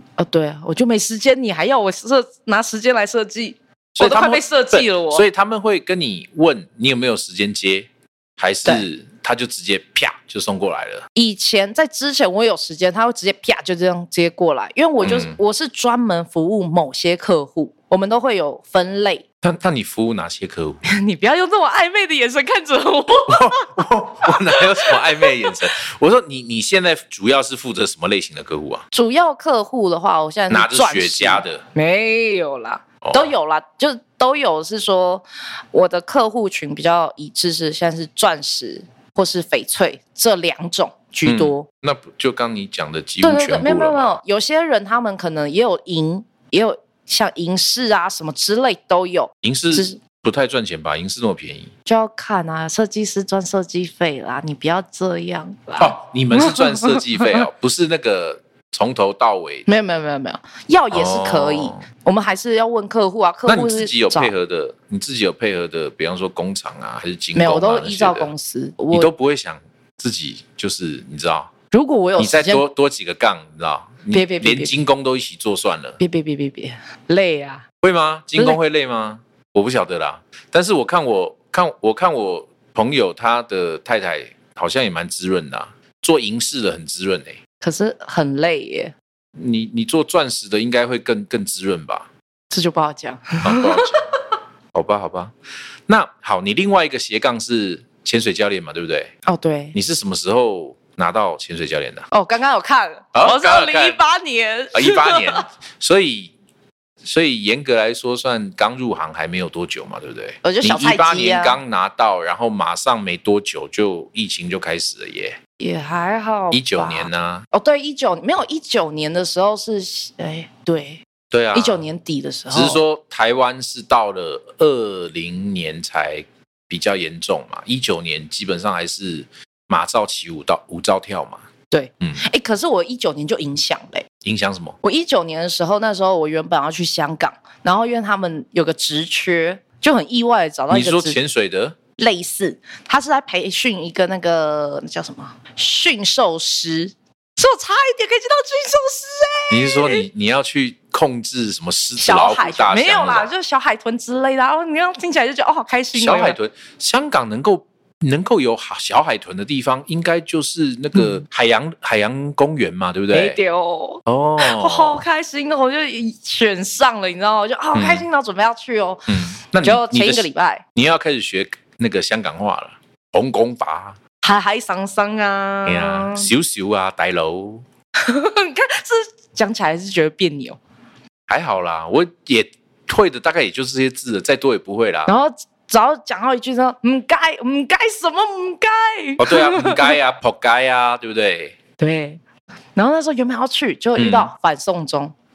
哦，对啊，我就没时间，你还要我设拿时间来设计，所以我他都们快被设计对了我。所以他们会跟你问你有没有时间接，还是对他就直接啪就送过来了？以前在之前我有时间，他会直接啪就这样接过来，因为我就是、嗯我是专门服务某些客户，我们都会有 分类。那那你服务哪些客户？ 你不要用这么暧昧的眼神看着我，我哪有什么暧昧眼神？我说你你现在主要是负责什么类型的客户啊？主要客户的话，我现在是拿着嗯钻雪石茄的没有啦，哦都有啦，就都有是说我的客户群比较一致是现在是钻石或是翡翠这两种居多。嗯那不就刚你讲的几乎对对全对，部没有没了有没吗？有，有些人他们可能也有银，也有像银饰啊什么之类都有，银只饰是不太赚钱吧？银饰那么便宜就要看啊，设计师赚设计费啦，你不要这样啦。哦，你们是赚设计费 哦，不是那个从头到尾。没有没有没有没有，要也是可以，哦我们还是要问客户啊。客那你户自是己有找配合的，你自己有配合的，比方说工厂啊，还是精工、啊、没有？我都那些依照的公司。你都我不会想自己就是你知道，如果我有你再时间，多多几个杠，你知道，你别别别连别精工都一起做算了，别别别别别，累啊！会吗？精工会累吗？我不晓得啦，但是我看我看我看我朋友他的太太好像也蛮滋润的啊、做银饰的很滋润诶、可是很累耶，你你做钻石的应该会更更滋润吧？这就不好讲。啊，不好讲 好吧，好吧。那好，你另外一个斜杠是潜水教练嘛，对不对？哦，对，你是什么时候拿到潜水教练的？哦，刚刚有看，啊我是刚刚二有零看一八年啊，一八年， 所以所以严格来说，算刚入行还没有多久嘛，对不对？我就小你菜一八鸡啊年刚拿到，然后马上没多久就疫情就开始了耶，也还好吧，一九年啊呢、哦，对，一九没有一九年的时候是，哎，对，对啊，一九，年底的时候，只是说台湾是到了二零年才比较严重嘛，一九年基本上还是马照起舞到舞照跳嘛，对，嗯，哎，可是我一九年就影响嘞、影响什么？我一九年的时候，那时候我原本要去香港，然后因为他们有个职缺，就很意外地找到你一说个职潜水的类似，他是在培训一个那个那叫什么驯兽师，所以我差一点可以见到驯兽师哎、你是说你你要去控制什么狮子、小老虎、海大象没有那啦，种就是小海豚之类的啊，哦，你要听起来就觉得哦，好开心、小哦。海豚，香港能够能够有好小海豚的地方，应该就是那个嗯海洋、海洋公园嘛，对不没对？丢、哦，我好开心哦！我就选上了，你知道吗？我就哦好开心，然后准备要去哦。嗯，那你就前一个你礼的拜，你要开始学那个香港话了，红公法，海海桑桑啊，哎呀、 小小啊，大佬，你看是讲起来是觉得别扭，还好啦，我也会的，大概也就是这些字了，再多也不会啦。然后只要讲到一句说“唔该唔该什么唔该哦，对啊，不该 啊，仆街啊，对不对？”，对。然后那时候原本要去，就嗯遇到反送中，